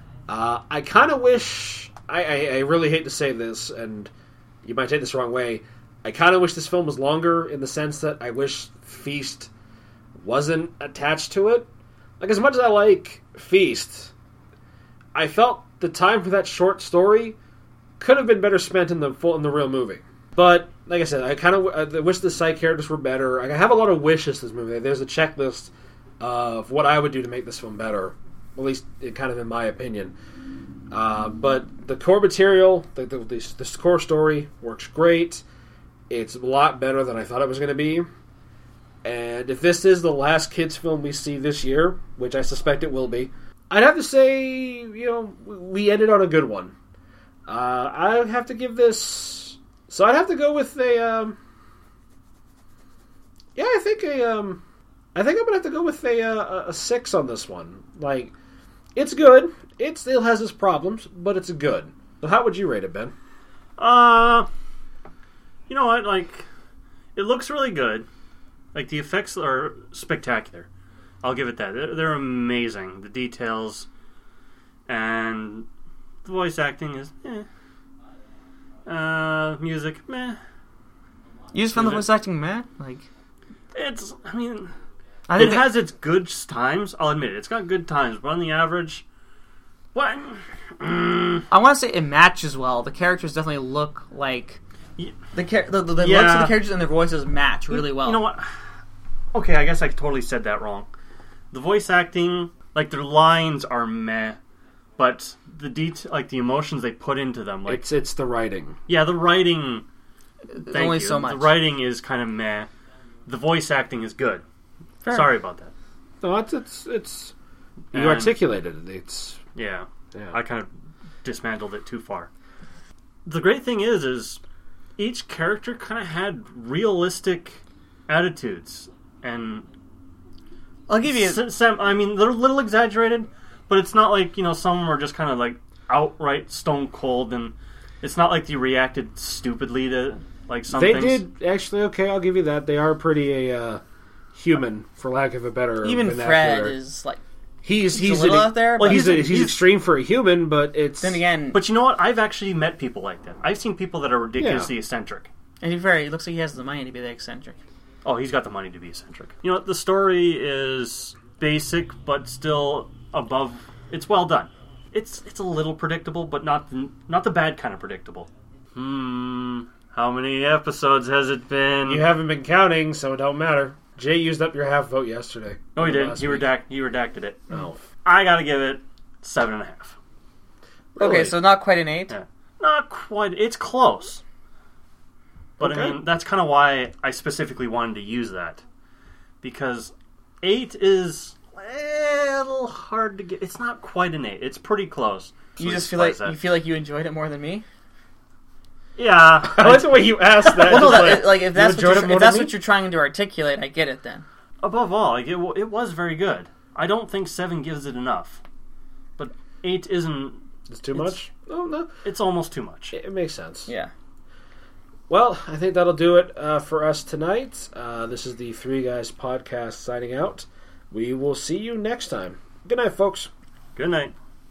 Uh, I kind of wish. I, I, I really hate to say this, and you might take this the wrong way. I kind of wish this film was longer in the sense that I wish Feast wasn't attached to it. Like as much as I like Feast, I felt the time for that short story could have been better spent in the full in the real movie. But like I said, I kind of I wish the side characters were better. I have a lot of wishes this movie. There's a checklist of what I would do to make this film better. At least, it kind of in my opinion. Uh, but the core material, the, the, the, the core story works great. It's a lot better than I thought it was going to be. And if this is the last kids film we see this year, which I suspect it will be, I'd have to say you know we ended on a good one. Uh, I'd have to give this, so I'd have to go with a. Um, yeah, I think a. Um, I think I'm gonna have to go with a uh, a six on this one. Like, it's good. It still has its problems, but it's good. So how would you rate it, Ben? Uh, you know what? Like, it looks really good. Like the effects are spectacular. I'll give it that. They're, they're amazing. The details and the voice acting is eh. Uh, music meh. You just found the voice acting mad? Like, It's I mean I it think has its good times. I'll admit it. It's got good times, but on the average, what? Mm, I want to say it matches well. The characters definitely look like Ye- the char- the, the, the looks of Yeah. the characters and their voices match really well. You know what? Okay, I guess I totally said that wrong. The voice acting, like their lines are meh, but the det- like the emotions they put into them, like It's it's the writing. yeah, the writing. Thank only you. so much. The writing is kind of meh. The voice acting is good. Fair. Sorry about that. No, it's it's it's you And- articulated it. It's Yeah. yeah. I kind of dismantled it too far. The great thing is, is each character kind of had realistic attitudes, and I'll give you. s- some, I mean, they're a little exaggerated, but it's not like you know some were just kind of like outright stone cold, and it's not like they reacted stupidly to like some. they things. did actually okay. I'll give you that. They are pretty uh, human, for lack of a better. Even vernacular. Fred is like. he's a he's little an- out there, Well, but- he's, a, he's He's- extreme for a human, but it's Then again, But you know what? I've actually met people like that. I've seen people that are ridiculously eccentric. and to be fair, he looks like he has the money to be that eccentric. Oh, he's got the money to be eccentric. You know, the story is basic, but still above. It's well done. It's it's a little predictable, but not the, not the bad kind of predictable. Hmm. How many episodes has it been? you haven't been counting, so it don't matter. Jay used up your half vote yesterday. no, Oh, he didn't. Last He week. redact. He redacted it. Oh, I gotta give it seven and a half. really? Okay, so not quite an eight. Yeah. Not quite. It's close. But I Okay. mean, that's kind of why I specifically wanted to use that. Because 8 is a little hard to get. It's not quite an 8. It's pretty close. You So just it's feel like that. you feel like you enjoyed it more than me. Yeah. I like the way you asked that. Well, no, Just that, like if that's what enjoyed it you're, more if that's than what me? you're trying to articulate, I get it then. Above all, like it, wa- it was very good. I don't think 7 gives it enough. But 8 isn't. it's too much. No, no, It's almost too much. it it makes sense. Yeah. Well, I think that'll do it uh, for us tonight. Uh, this is the Three Guys podcast signing out. We will see you next time. Good night, folks. Good night.